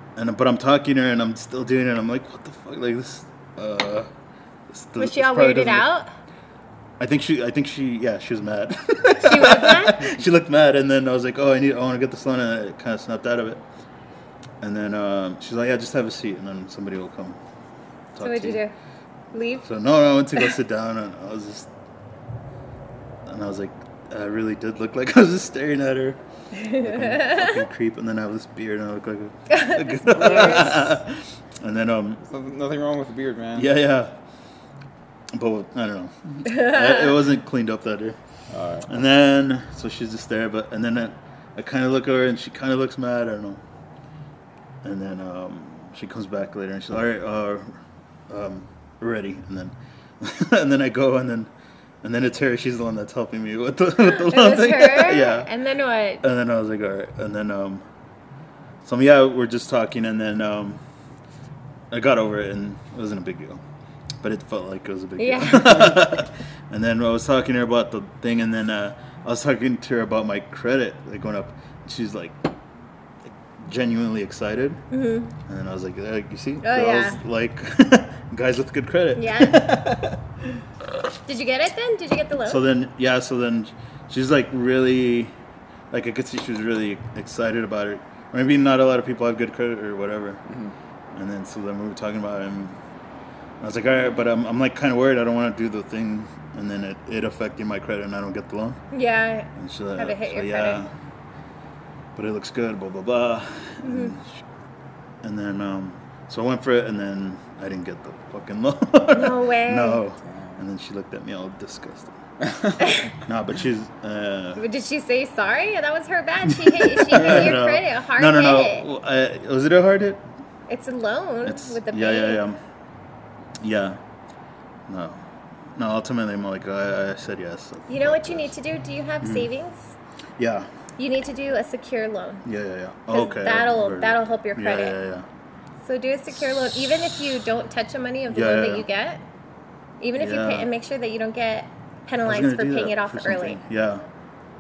and but I'm talking to her and I'm still doing it. I'm like, what the fuck? Like this. Uh, this, Was this she all probably weirded doesn't- out? I think she. I think she. Yeah, she was mad. She was that? she looked mad, and then I was like, oh, I need. I want to get this loan, and I kind of snapped out of it. And then um, she's like, yeah, just have a seat, and then somebody will come. So Talk what'd to you do? Leave? So no, no, I went to go sit down, and I was just, and I was like, I really did look like I was just staring at her, like a fucking creep. And then I have this beard, and I look like a, and then um, Nothing nothing wrong with the beard, man. yeah, yeah, but I don't know, I, it wasn't cleaned up that day. All right. And then so she's just there, but and then I, I kind of look at her, and she kind of looks mad. I don't know. And then um, she comes back later, and she's all right, uh, um, we're ready. And then and then I go, and then and then it's her. She's the one that's helping me with the with the It was thing. her? yeah. And then what? And then I was like, all right. And then, um, so yeah, we're just talking, and then um, I got over it, and it wasn't a big deal, but it felt like it was a big deal. and then I was talking to her about the thing, and then uh, I was talking to her about my credit like going up. She's like genuinely excited, mm-hmm. and then I was like, "Uh, you see, girls yeah. like guys with good credit. Yeah. Did you get it then? Did you get the loan? So then, yeah, so then she's like really, like I could see she was really excited about it. Maybe not a lot of people have good credit or whatever. And then, so then we were talking about it, and I was like, all right, but I'm, I'm like kind of worried. I don't want to do the thing, and then it, it affecting my credit, and I don't get the loan. yeah. And she's like, Have it hit so your yeah, credit. but it looks good, blah, blah, blah. And, she- Mm-hmm. and then, um, so I went for it, and then I didn't get the fucking loan. No way. No. And then she looked at me all disgusted. no, but she's. Uh, But Did she say sorry? That was her bad. She hit, she hit your no. credit. Hard no, no, no. hit. Well, I- was it a hard hit? It's a loan It's, with the yeah, yeah, bank. yeah. Yeah. No. No, ultimately, I'm like, I, I said yes. so- You know what you need to do? Do you have Mm. savings? Yeah. You need to do a secure loan. Yeah, yeah, yeah. 'Cause Okay. that'll- Very- that'll help your yeah, credit. Yeah, yeah, yeah. So do a secure loan, even if you don't touch the money of the Yeah, loan yeah, that yeah. you get. Even if you Yeah. pay, and make sure that you don't get I was penalized gonna for do paying that it off for early. something. Yeah,